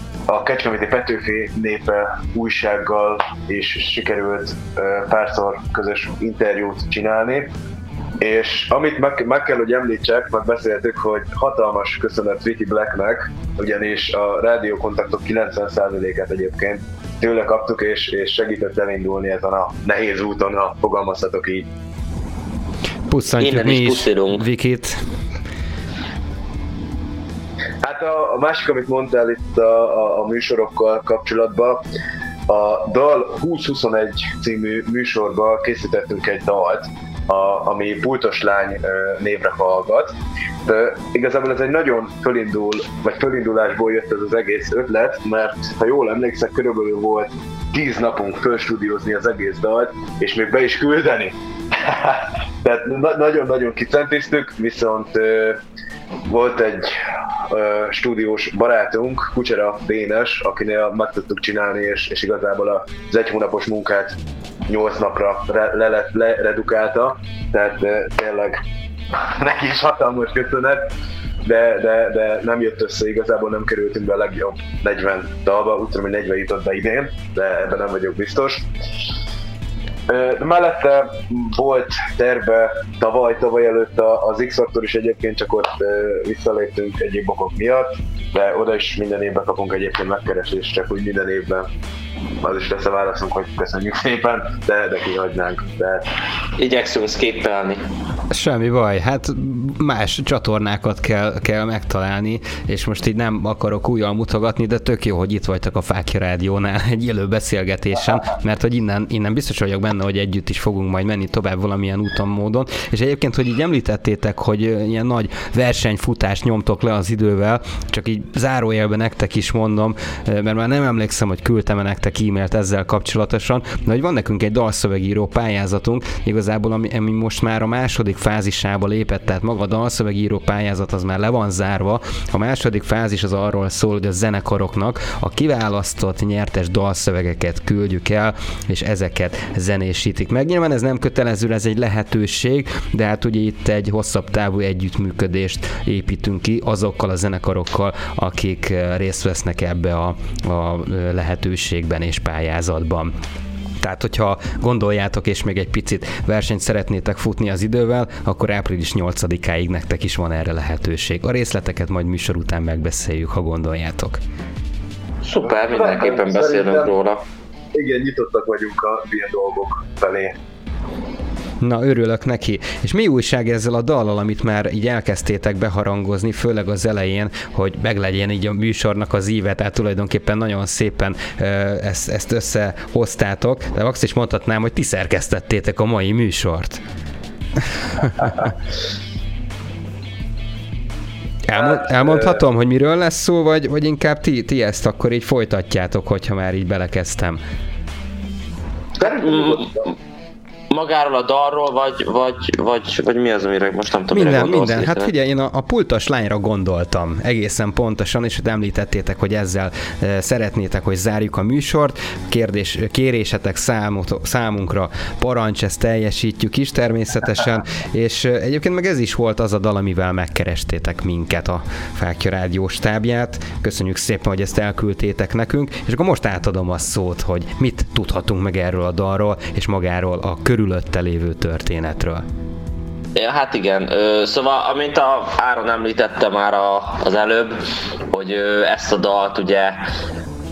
a Kecskeméti Petőfi népe újsággal is sikerült párszor közös interjút csinálni, és amit meg, meg kell, hogy említsek, meg beszéltük, hogy hatalmas köszönet Vicky Blacknek, ugyanis a rádiókontaktok 90%-át egyébként tőle kaptuk, és, és segített elindulni ezen a nehéz úton, ha fogalmazhatok így. Pusszantjuk mi is, Vikit. Hát a, a másik, amit mondtál itt a, a, a műsorokkal kapcsolatban, a Dal 2021 című műsorban készítettünk egy dalt, a, ami Pultos Lány névre hallgat. De igazából ez egy nagyon fölindul, vagy fölindulásból jött ez az egész ötlet, mert ha jól emlékszek, körülbelül volt tíz napunk fölstúdiózni az egész dalt, és még be is küldeni. Tehát na- nagyon-nagyon kicentéztük, viszont volt egy uh, stúdiós barátunk, Kucsera Dénes, akinél meg tudtuk csinálni, és, és igazából az egy hónapos munkát nyolc napra re, le, le, redukálta, tehát uh, tényleg neki is hatalmas köszönet, de, de, de nem jött össze, igazából nem kerültünk be a legjobb 40 dalba, úgy tudom, hogy 40 jutott be idén, de ebben nem vagyok biztos. Mellette volt terve tavaly, tavaly előtt az X-Factor is egyébként, csak ott visszaléptünk egyéb okok miatt, de oda is minden évben kapunk egyébként megkeresést, csak úgy minden évben az is lesz a válaszunk, hogy köszönjük szépen, de, de kihagynánk. De... Igyekszünk skippelni. Semmi baj, hát más csatornákat kell, kell megtalálni, és most így nem akarok újjal mutogatni, de tök jó, hogy itt vagytok a Fáki Rádiónál egy élő beszélgetésen, mert hogy innen, innen biztos vagyok benne, hogy együtt is fogunk majd menni tovább valamilyen úton, módon. És egyébként, hogy így említettétek, hogy ilyen nagy versenyfutást nyomtok le az idővel, csak így zárójelben nektek is mondom, mert már nem emlékszem, hogy küldtem-e nektek e-mailt ezzel kapcsolatosan, de hogy van nekünk egy dalszövegíró pályázatunk, igazából ami, ami most már a második fázisába lépett, tehát maga a dalszövegíró pályázat az már le van zárva. A második fázis az arról szól, hogy a zenekaroknak a kiválasztott nyertes dalszövegeket küldjük el, és ezeket zenésítik meg. Nyilván ez nem kötelező, ez egy lehetőség, de hát ugye itt egy hosszabb távú együttműködést építünk ki azokkal a zenekarokkal, akik eh, részt vesznek ebbe a, a eh, lehetőségben és pályázatban. Tehát, hogyha gondoljátok, és még egy picit versenyt szeretnétek futni az idővel, akkor április 8-áig nektek is van erre lehetőség. A részleteket majd műsor után megbeszéljük, ha gondoljátok. Szuper, mindenképpen beszélünk róla. Igen, nyitottak vagyunk a ilyen dolgok felé. Na, örülök neki. És mi újság ezzel a dallal, amit már így elkezdtétek beharangozni, főleg az elején, hogy meglegyen így a műsornak az íve, tehát tulajdonképpen nagyon szépen ezt, ezt összehoztátok, de azt is mondhatnám, hogy ti szerkesztettétek a mai műsort. Elmond, hát, elmondhatom, hogy miről lesz szó, vagy, vagy inkább ti, ti ezt akkor így folytatjátok, hogyha már így belekezdtem. Magáról a dalról, vagy, vagy, vagy, vagy mi az, amire most nem tudom, Minden, minden. Hát figyelj, én a, a pultos lányra gondoltam egészen pontosan, és hogy említettétek, hogy ezzel e, szeretnétek, hogy zárjuk a műsort. Kérdés, kérésetek számot, számunkra parancs, ezt teljesítjük is természetesen, és e, egyébként meg ez is volt az a dal, amivel megkerestétek minket a Fákja Rádió stábját. Köszönjük szépen, hogy ezt elküldtétek nekünk, és akkor most átadom a szót, hogy mit tudhatunk meg erről a dalról, és magáról a körül körülötte lévő történetről. Ja, hát igen. Szóval, amint a Áron említette már az előbb, hogy ezt a dalt ugye